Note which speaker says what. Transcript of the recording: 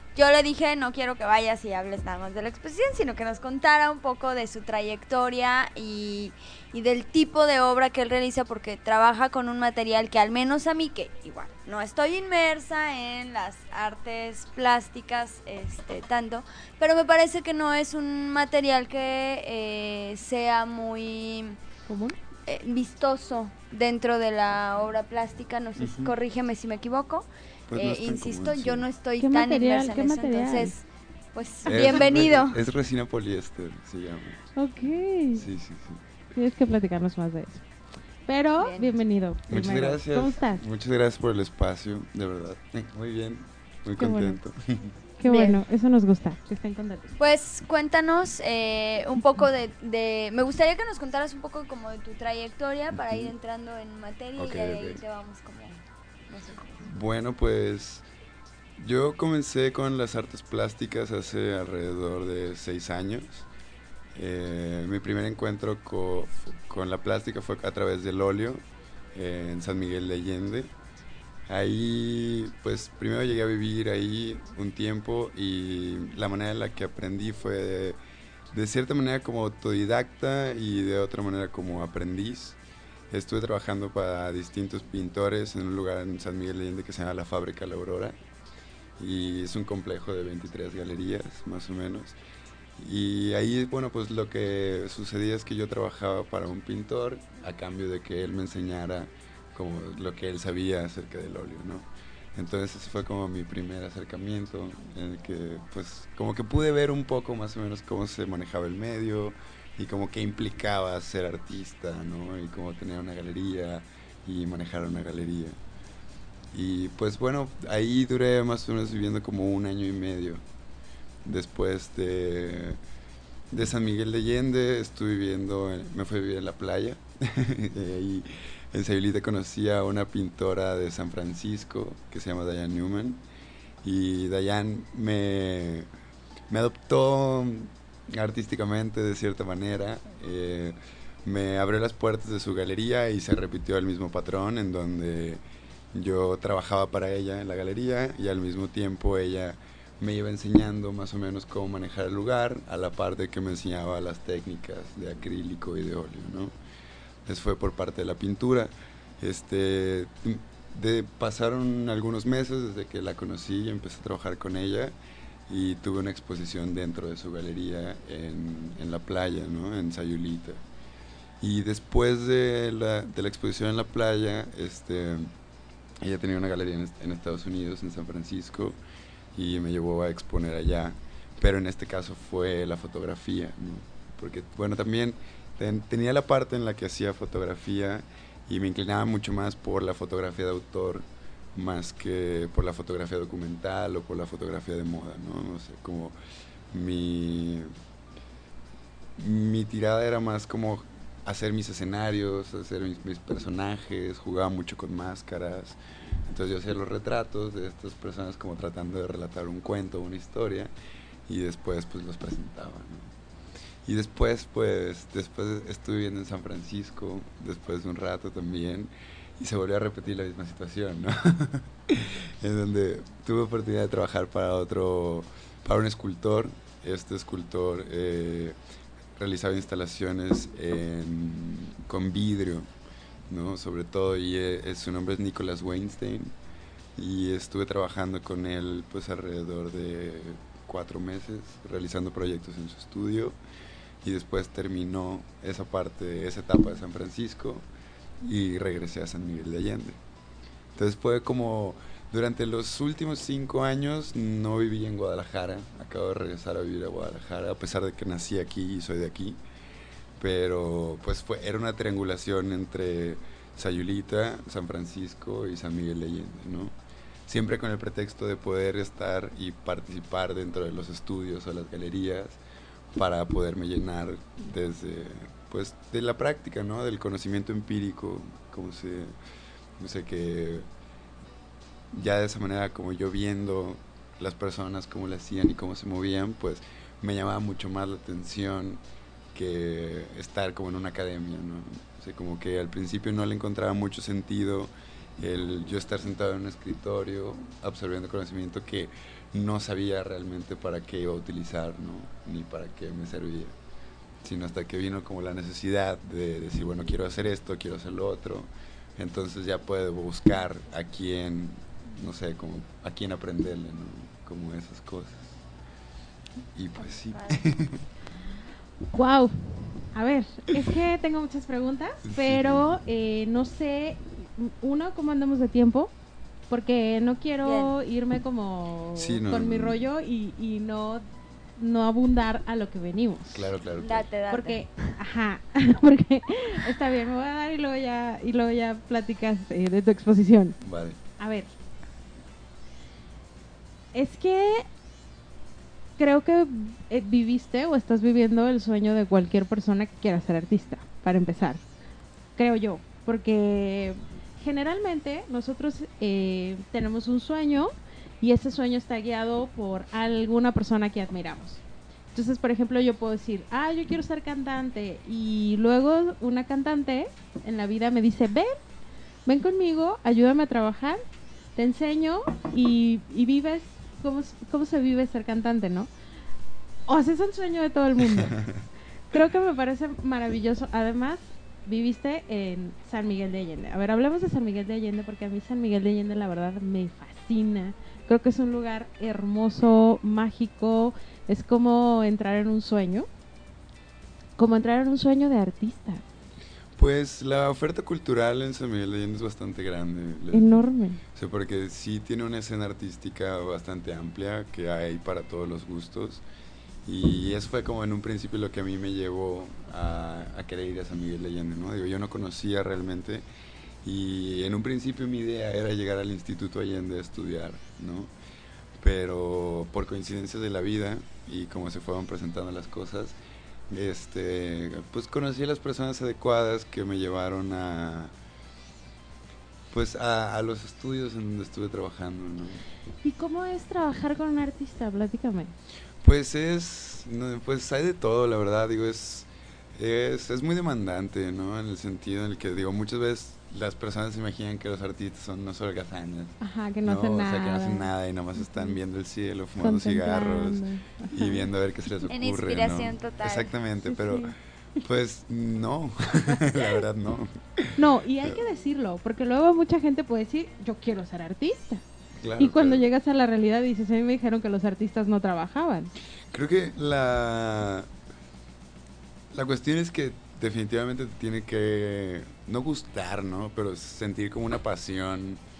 Speaker 1: yo le dije no quiero que vayas y hables nada más de la exposición, sino que nos contara un poco de su trayectoria y, del tipo de obra que él realiza porque trabaja con un material que al menos a mí, que igual no estoy inmersa en las artes plásticas este, tanto, pero me parece que no es un material que eh, sea muy
Speaker 2: ¿Común?
Speaker 1: Eh, vistoso dentro de la obra plástica, no sé, si-
Speaker 3: Ujú.
Speaker 1: corrígeme si me equivoco.
Speaker 3: Pues
Speaker 1: Eh, insisto,
Speaker 3: común,
Speaker 1: yo no estoy
Speaker 2: ¿Qué
Speaker 1: tan
Speaker 2: material?
Speaker 1: inmersa en
Speaker 2: ¿Qué
Speaker 1: eso,
Speaker 2: material?
Speaker 1: entonces, pues
Speaker 3: Es-
Speaker 1: bienvenido.
Speaker 3: Es, resina poliéster, se llama.
Speaker 2: Ok.
Speaker 3: Sí, sí, sí.
Speaker 2: Tienes que platicarnos más de eso. Pero,
Speaker 1: Bien.
Speaker 2: bienvenido.
Speaker 3: Muchas
Speaker 2: primero.
Speaker 3: gracias.
Speaker 2: ¿Cómo estás?
Speaker 3: Muchas gracias por el espacio, de verdad. Muy bien, muy
Speaker 2: Qué bueno. Qué
Speaker 1: Bien.
Speaker 2: bueno, eso nos gusta, que estén contentos.
Speaker 1: Pues cuéntanos eh, un poco de, de- Me gustaría que nos contaras un poco como de tu trayectoria para ir entrando en materia y de ahí
Speaker 3: ok.
Speaker 1: te vamos como... No sé.
Speaker 3: Bueno, pues yo comencé con las artes plásticas hace alrededor de seis años. Eh, mi primer encuentro co- con la plástica fue a través del óleo eh, en San Miguel de Allende. Ahí, pues primero llegué a vivir ahí un tiempo y la manera en la que aprendí fue de, cierta manera como autodidacta y de otra manera como aprendiz. Estuve trabajando para distintos pintores en un lugar en San Miguel de Allende que se llama La Fábrica La Aurora. Y es un complejo de 23 galerías, más o menos. Y ahí, bueno, pues lo que sucedía es que yo trabajaba para un pintor a cambio de que él me enseñara como lo que él sabía acerca del óleo, ¿no? Entonces ese fue como mi primer acercamiento en el que pues como que pude ver un poco más o menos cómo se manejaba el medio y como que implicaba ser artista, ¿no? Y cómo tener una galería y manejar una galería. Y pues bueno, ahí duré más o menos viviendo como un año y medio. Después de, de San Miguel de Allende estuve viviendo, en- me fui a vivir en la playa. y en Sayulita conocí a una pintora de San Francisco que se llama Diane Newman. Y Diane me, me adoptó artísticamente de cierta manera. eh, me abrió las puertas de su galería y se repitió el mismo patrón en donde yo trabajaba para ella en la galería y al mismo tiempo ella me iba enseñando más o menos cómo manejar el lugar, a la par de que me enseñaba las técnicas de acrílico y de óleo, ¿no? Eso fue por parte de la pintura. Este, de, pasaron algunos meses desde que la conocí y empecé a trabajar con ella y tuve una exposición dentro de su galería en, en la playa, ¿no? En Sayulita. Y después de la, de la exposición en la playa, este, ella tenía una galería en, Estados Unidos, en San Francisco, y me llevó a exponer allá. Pero en este caso fue la fotografía. Porque, bueno, también tenía la parte en la que hacía fotografía y me inclinaba mucho más por la fotografía de autor más que por la fotografía documental o por la fotografía de moda, ¿no? No sé, como mi, mi tirada era más como hacer mis escenarios, hacer mis, personajes, jugaba mucho con máscaras. Entonces yo hacía los retratos de estas personas como tratando de relatar un cuento, una historia, y después pues los presentaba. Y después pues, después estuve viviendo en San Francisco, después de un rato también, y se volvió a repetir la misma situación, ¿no? en donde tuve oportunidad de trabajar para otro, para un escultor. Este escultor eh, realizaba instalaciones con vidrio, ¿no? Sobre todo, y eh, su nombre es Nicholas Weinstein. Y estuve trabajando con él pues alrededor de cuatro meses, realizando proyectos en su estudio. Y después terminó esa parte, esa etapa de San Francisco y regresé a San Miguel de Allende. Entonces fue como durante los últimos cinco años no viví en Guadalajara, acabo de regresar a vivir a Guadalajara, a pesar de que nací aquí y soy de aquí, pero pues fue, era una triangulación entre Sayulita, San Francisco y San Miguel de Allende, ¿no? Siempre con el pretexto de poder estar y participar dentro de los estudios o las galerías para poderme llenar desde pues de la práctica, ¿no? Del conocimiento empírico, como se, no sé, que ya de esa manera como yo viendo las personas cómo lo hacían y cómo se movían, pues me llamaba mucho más la atención que estar como en una academia, ¿no? O como que al principio no le encontraba mucho sentido el yo estar sentado en un escritorio absorbiendo conocimiento que no sabía realmente para qué iba a utilizar, ¿no? Ni para qué me servía. Sino hasta que vino como la necesidad de decir, bueno, quiero hacer esto, quiero hacer lo otro. Entonces ya puedo buscar a quién no sé, como a quién aprenderle, ¿no? Como esas cosas. Y pues sí.
Speaker 2: wow. A ver, es que tengo muchas preguntas, pero eh, no sé, uno, ¿cómo andamos de tiempo? Porque no quiero irme como con mi rollo y, y no no abundar a lo que venimos.
Speaker 3: Claro, claro.
Speaker 1: Date, date.
Speaker 2: Porque, ajá, porque está bien, me voy a dar y luego ya, y luego ya platicas eh, de tu exposición.
Speaker 3: Vale.
Speaker 2: A ver, es que creo que eh, viviste o estás viviendo el sueño de cualquier persona que quiera ser artista, para empezar. Creo yo, porque generalmente nosotros eh, tenemos un sueño y ese sueño está guiado por alguna persona que admiramos. Entonces, por ejemplo, yo puedo decir, ah, yo quiero ser cantante. Y luego una cantante en la vida me dice, ven, ven conmigo, ayúdame a trabajar, te enseño y, y vives cómo, se vive ser cantante, ¿no? O sea, es el sueño de todo el mundo. Creo que me parece maravilloso. Además, viviste en San Miguel de Allende. A ver, hablemos de San Miguel de Allende porque a mí San Miguel de Allende la verdad me fascina. Creo que es un lugar hermoso, mágico. Es como entrar en un sueño. Como entrar en un sueño de artista.
Speaker 3: Pues la oferta cultural en San Miguel de Allende es bastante grande.
Speaker 2: Enorme.
Speaker 3: Sí, porque sí tiene una escena artística bastante amplia que hay para todos los gustos. Y eso fue como en un principio lo que a mí me llevó a, querer ir a San Miguel de Allende, ¿no? Digo, yo no conocía realmente y en un principio mi idea era llegar al Instituto Allende a estudiar, ¿no? Pero por coincidencias de la vida y como se fueron presentando las cosas, este, pues conocí a las personas adecuadas que me llevaron a, pues a, los estudios en donde estuve trabajando.
Speaker 2: ¿Y cómo es trabajar con un artista? Platícame.
Speaker 3: Pues es, pues hay de todo, la verdad, digo, es, es, es muy demandante, ¿no? En el sentido en el que, digo, muchas veces las personas se imaginan que los artistas son no solo gazanas.
Speaker 2: Ajá, que no, hacen nada.
Speaker 3: O sea, que no hacen nada y nomás están viendo el cielo, fumando cigarros y viendo a ver qué se les ocurre. En
Speaker 1: inspiración total.
Speaker 3: Exactamente, pero pues no, la verdad no.
Speaker 2: No, y hay que decirlo, porque luego mucha gente puede decir, yo quiero ser artista. Y cuando llegas a la realidad dices, a mí me dijeron que los artistas no trabajaban.
Speaker 3: Creo que la, la cuestión es que definitivamente te tiene que no gustar, ¿no? Pero sentir como una pasión